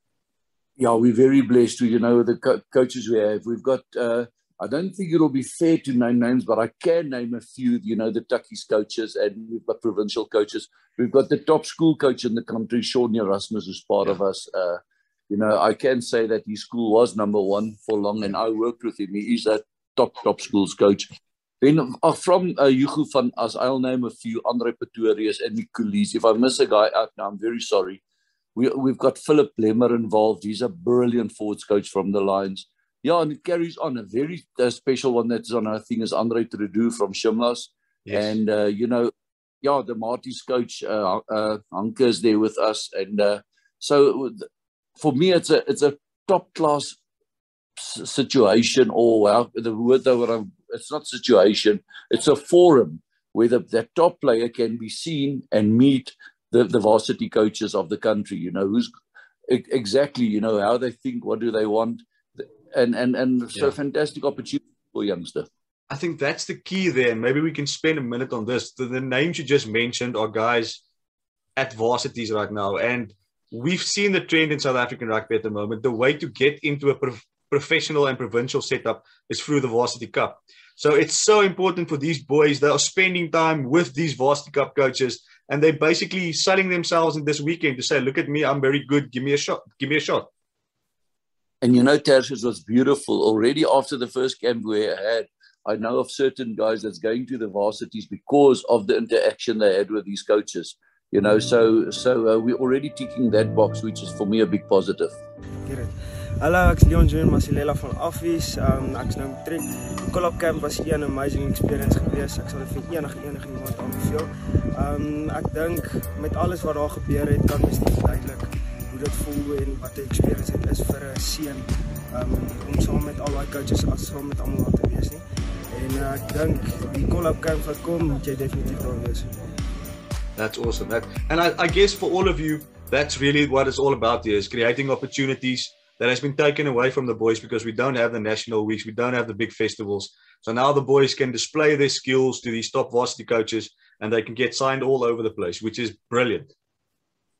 Yeah, we're very blessed you know the co- coaches we have. We've got. Uh, I don't think it'll be fair to name names, but I can name a few. You know, the Tukkies coaches, and we've got provincial coaches. We've got the top school coach in the country, Sean Erasmus, is part yeah. of us. Uh, you know, I can say that his school was number one for long, and I worked with him. He's a top top schools coach. Then uh, from uh, Yuhu van As, I'll name a few: Andre Pretorius and Nicolis. If I miss a guy out now, I'm very sorry. We, we've got Philip Lemmer involved. He's a brilliant forwards coach from the Lions. Yeah, and it carries on. A very uh, special one that's on our thing is Andre Trudeau from Shimlas. Yes. And, uh, you know, yeah, the Maties coach, uh, uh, is there with us. And uh, so for me, it's a it's a top class situation or well, the word that I'm um, it's not situation. It's a forum where the, that top player can be seen and meet the, the varsity coaches of the country. You know who's exactly you know how they think, what do they want, and and and so fantastic opportunity for youngster. I think that's the key there. Maybe we can spend a minute on this. The, the names you just mentioned are guys at varsities right now, and we've seen the trend in South African rugby at the moment. The way to get into a prof- professional and provincial setup is through the Varsity Cup. So it's so important for these boys. They are spending time with these Varsity Cup coaches, and they're basically selling themselves in this weekend to say, "Look at me, I'm very good. Give me a shot. Give me a shot." And you know, Tertius was beautiful already after the first camp we had. I know of certain guys that's going to the varsities because of the interaction they had with these coaches. You know, so so uh, we're already ticking that box, which is for me a big positive. Hallo, ek's Leon June Masilela van Affies. Um ek's nou betrek. Collab Camp was 'n amazing experience geweest. Ek sal dit vir enige enige iemand aanbeveel. Um ek dink met alles wat daar gebeur het, kan mens net duidelik hoe dit voel en wat die experience het is vir 'n seun um om saam met al daai coaches as saam met almal te wees nie. En uh, ek dink die Collab Camp wat kom, moet jy definitief daar wees. That's awesome. That, and I, I guess for all of you, that's really what it's all about here is creating opportunities that has been taken away from the boys because we don't have the national weeks, we don't have the big festivals. So now the boys can display their skills to these top varsity coaches and they can get signed all over the place, which is brilliant.